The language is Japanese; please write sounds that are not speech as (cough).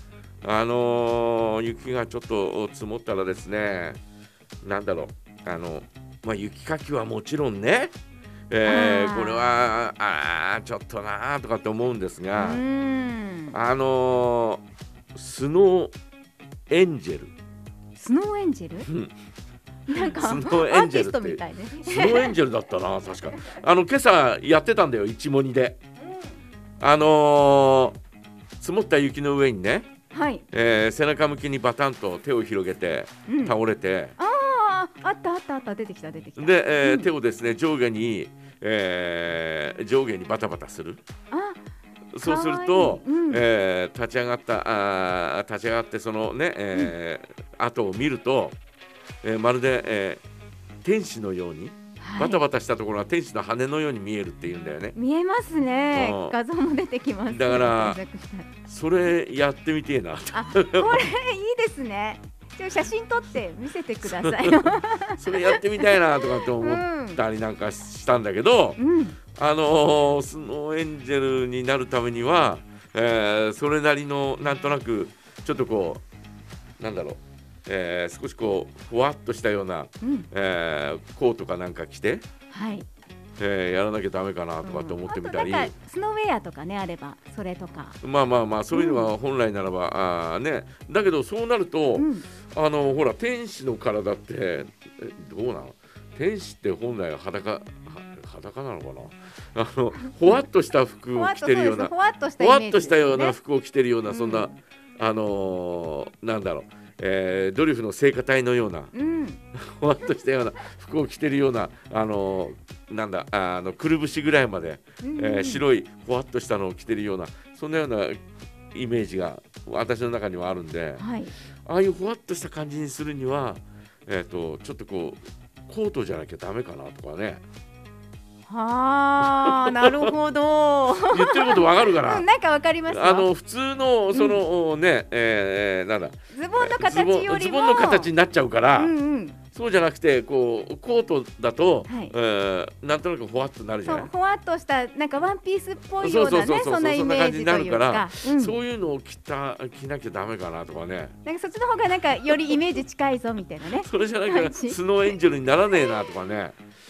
あのー雪がちょっと積もったらですねなんだろうあの、まあ、雪かきはもちろんね、えーあーこれはあーちょっとなーとかって思うんですうが、ん、あのースノーエン (laughs) ジェルスノーエンジェル？なんか (laughs) スノーエンジェルってアーティストみたいね。スノーエンジェルだったな確かあの今朝やってたんだよ一モニで、あのー積もった雪の上にね、 (laughs) はい、えー背中向きにバタンと手を広げてうん、あ倒れて、あーあったあったあった出てきた出てきた。で、えーうん手をですね上下に、えー上下にバタバタするあそうするとかわいいうんえー立ち上がったあー立ち上がってそのね、えー後を見ると、えーまるで、えー天使のようにはいバタバタしたところが天使の羽のように見えるっていうんだよね、見えますねうん。画像も出てきます。だから検索したらそれやってみてえなあ、これいいですね。ちょ写真撮って見せてください。うそれやってみたいなとかって思っん、たりなんかしたんだけど、 (laughs) うん、あのースノーエンジェルになるためには、えーそれなりのなんとなくちょっとこうなんだろう、えー少しこうふわっとしたような、うん、えーコートかなんか着て、はい。えーやらなきゃダメかなとかって思ってみたり、うんあとなんかスノーウェアとかねあればそれとか。まあまあまあそういうのが本来ならば、あーねだけどそうなると、うん、あのほら天使の体ってえどうなの天使って本来は裸は裸なのかなあのほわっとした服ふをわっ着とてるようなそうですねふわっとしたふイメわージっとしたようなです服を着てるような、うんそんなあのーなんだろう、えードリフの聖歌隊のような (laughs) ねうん。ふわっとしたような服を着てるようなあのーなんだあのくるぶしぐらいまで、えーうん白いふわっとしたのを着てるようなそんなようなイメージが私の中にはあるんではい。ああいうふわっとした感じにするには、えー、とちょっとこうコートじゃなきゃダメかなとかねはあ、なるほど。う言ってることわかるかなん (laughs) なんかわかりますよ。あの普通のその、ねえーなんだズボンの形ズよボンりもズボンの形になっちゃうから、うんうん。そうじゃなくてこうコートだと、はいえーなんとなくふわっとなるじそゃなういほわっとしたなんかワンピースっぽいようなそうそうそうねそうそんなイメージというか、そう,、うん、いうのを着た着なきゃダメかなとかねなんかそっちの方がなんかよりイメージ近いぞみたいな (laughs)。ねそれじゃなきゃ感じスノーエンジェルにならねえなとかね、う